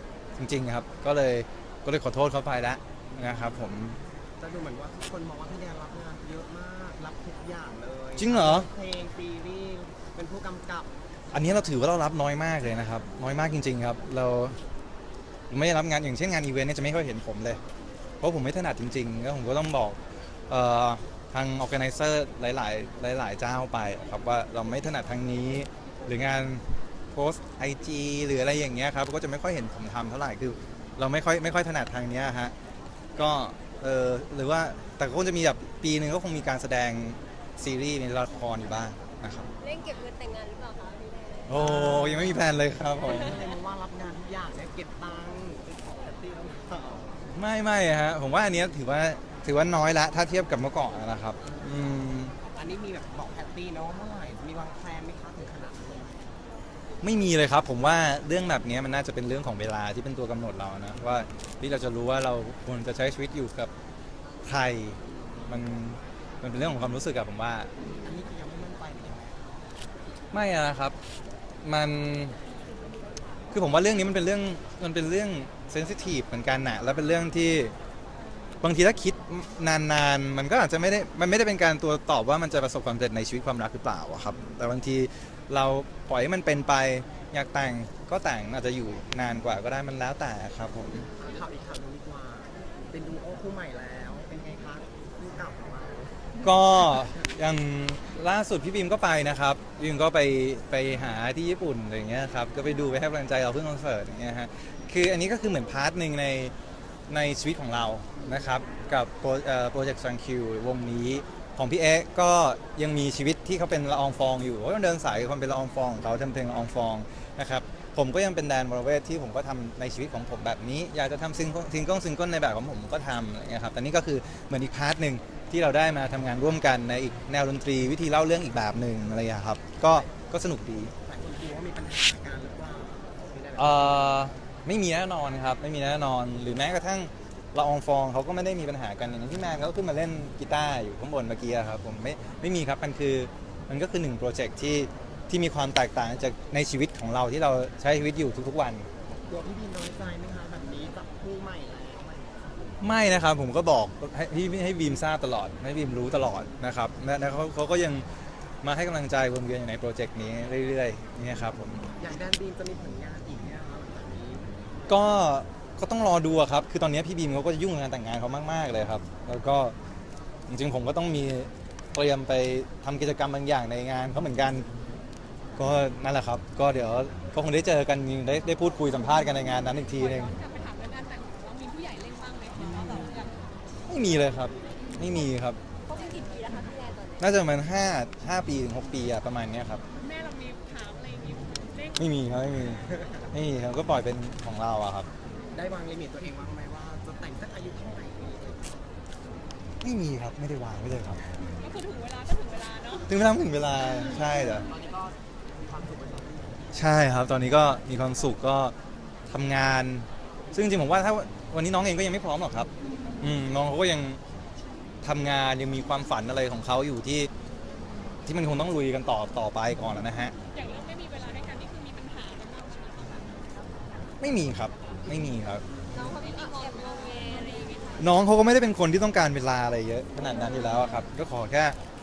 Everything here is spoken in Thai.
จริง ๆ ครับ ก็เลย ก็เลยขอโทษเขาไปแล้วนะครับผม จะดูเหมือนว่าทุกคนมองว่าพี่แดนรับงานเยอะมาก รับทุกอย่างเลยจริงเหรอ เพลงซีรีส์เป็นผู้กำกับอันนี้เราถือว่าเรารับน้อยมากเลยนะครับ น้อยมากจริง ๆ ครับ เราไม่ได้รับงานอย่างเช่นงานอีเวนต์เนี่ยจะไม่ค่อยเห็นผมเลย เพราะผมไม่ถนัดจริงๆแล้วผมก็ต้องบอกเอ่อทาง o r g a n i z e r หลาย ๆ หลาย ๆ เจ้าไปครับว่าเราไม่ถนัดทางนี้ หรืองานโพสไอจีหรืออะไรอย่างเงี้ยครับก็จะไม่ค่อยเห็นผมทำเท่าไหร่คือ เราไม่ค่อยไม่ค่อยถนัดทางเนี้ยฮะก็เออหรือว่าแต่ก็คงจะมีแบบปีหนึ่งก็คงมีการแสดงซีรีส์ในละครอยู่บ้างนะครับเร่งเก็บเงินแต่งงานหรือเปล่าคะพี่แดนโอ้ยังไม่มีแพลนเลยครับผมไม่ได้ว่ารับงานทุกอย่างเนี่ยเก็บตังค์เป็นของแพตตี้แล้วเปล่าไม่ไม่ฮะผมว่าอันเนี้ยถือว่าถือว่าน้อยละถ้าเทียบกับเมื่อก่อนนะครับอืมอันนี้มีแบบบอกแพตตี้เนาะเมื่อไหร่มีวางแผนไหม ไม่มีเลยครับผมว่าเรื่องแบบนี้มันน่าจะเป็นเรื่องของเวลาที่เป็นตัวกำหนดเรานะว่าที่เราจะรู้ว่าเราควรจะใช้ชีวิตอยู่กับใครมันมันเป็นเรื่องของความรู้สึกอะผมว่าอันนี้ยังไม่มั่นใจไม่อะนะครับ มันคือผมว่าเรื่องนี้มันเป็นเรื่องมันเป็นเรื่องเซนซิทีฟเหมือนกันนะแล้วเป็นเรื่องที่บางทีถ้าคิดนานๆ มันก็อาจจะไม่ได้ มันไม่ได้เป็นการตัวตอบว่ามันจะประสบความสำเร็จในชีวิตความรักหรือเปล่าครับ แต่บางที เราปล่อยให้มันเป็นไป อยากแต่งก็แต่งอาจจะอยู่นานกว่าก็ได้มันแล้วแต่ครับผมข่าวอีกข่าวหนึงดีกว่า เป็นดูโอคู่ใหม่แล้ว เป็นไงคะคู่เก่าของเราก็อย่างล่าสุดพี่บีมก็ไปนะครับพี่บีมก็ไปไปหาที่ญี่ปุ่นอะไรอย่างเงี้ยครับก็ไปดูไปให้กำลังใจเราเพื่อคอนเสิร์ตอย่างเงี้ยฮะคืออันนี้ก็คือเหมือนพาร์ทหนึ่งในในชีวิตของเรานะครับกับโปรโปรเจกต์ซังคิววงนี้ ของพี่เอ๊ะก็ยังมีชีวิตที่เขาเป็นละอองฟองอยู่เขายังเดินสายกับความเป็นละอองฟองของเขาทำเพลงละอองฟองนะครับผมก็ยังเป็นแดนวรเวทที่ผมก็ทำในชีวิตของผมแบบนี้ อยากจะทำซิงเกิลซิงเกิลซิงเกิลในแบบของผมก็ทำอะไรเงี้ยครับแต่นี่ก็คือเหมือนอีกพาร์ทหนึ่งที่เราได้มาทำงานร่วมกันในอีกแนวดนตรีวิธีเล่าเรื่องอีกแบบหนึ่งอะไรอย่างเงี้ยครับ ก็ก็สนุกดีหลายคนกลัวว่ามีปัญหาการหรือเปล่าไม่ได้เอ่อไม่มีแน่นอนครับไม่มีแน่นอน หรือแม้กระทั่ง ละอองฟองเขาก็ไม่ได้มีปัญหากันอย่างที่แมนเขาก็ขึ้นมาเล่นกีตาร์อยู่ข้างบนเมื่อกี้อะครับผมไม่ไม่มีครับมันคือมันก็คือหนึ่งโปรเจกต์ที่ที่มีความแตกต่างจากในชีวิตของเราที่เราใช้ชีวิตอยู่ทุกๆวัน กลัวพี่บีน้อยใจไหมคะแบบนี้จับคู่ใหม่แล้วอะไรอย่างเงี้ยไม่นะครับผมก็บอกให้ให้ให้บีมทราบตลอดให้บีมรู้ตลอดนะครับและและเขาเขาก็ยังมาให้กำลังใจวนเวียนอยู่ในโปรเจกต์นี้เรื่อยๆเนี่ยครับผม อย่างแดนบีมจะมีผลงานอีกเนี่ยครับหลังจากนี้ ก็ ก็ต้องรอดูอะครับ คือตอนนี้พี่บีมเขาก็ยุ่งกับงานแต่งงานเขามาก ๆ เลยครับ แล้วก็จริงๆผมก็ต้องมีเตรียมไปทำกิจกรรมบางอย่างในงานเขาเหมือนกัน ก็นั่นแหละครับ ก็เดี๋ยวก็คงได้เจอกันได้ได้พูดคุยสัมภาษณ์กันในงานนั้นอีกทีหนึงย้อนกลับไปถามเรื่องงานแต่งของเรามีผู้ใหญ่เร่งบ้างไหมคะว่าแบบอยากไม่มีเลยครับ ไม่มีครับเขาเป็นกี่ปีแล้วคะพี่แดนตอนนี้น่าจะประมาณห้าห้าปีถึงหกปีอะประมาณเนี้ยครับ แม่เรามีถามอะไรอย่างงี้เร่งไม่มีครับไม่มี ไม่มีครับก็ปล่อยเป็นของเราอะครับ ได้วางลิมิตตัวเองบ้างไหมว่าจะแต่งสักอายุเท่าไหร่ดีไม่มีครับไม่ได้วางไม่เลยครับก็คือถึงเวลาก็ถึงเวลาเนาะถึงเวลาถึงเวลาใช่เหรอตอนนี้ก็มีความสุขไปตอนนี้ใช่ครับ ตอนนี้ก็มีความสุขก็ทำงาน ซึ่งจริงๆผมว่าถ้าวันนี้น้องเองก็ยังไม่พร้อมหรอกครับ อืมน้องเขาก็ยังทำงานยังมีความฝันอะไรของเขาอยู่ที่ ที่มันคงต้องลุยกันต่อต่อไปก่อนนะฮะ อย่างเรื่อง ไม่มีครับ ไม่มีครับ น้องเขาไม่มีแอบงงเงอะไรอย่างเงี้ยค่ะน้องเขาก็ไม่ได้เป็นคนที่ต้องการเวลาอะไรเยอะขนาดนั้นอยู่แล้วอะครับ ก็ขอแค่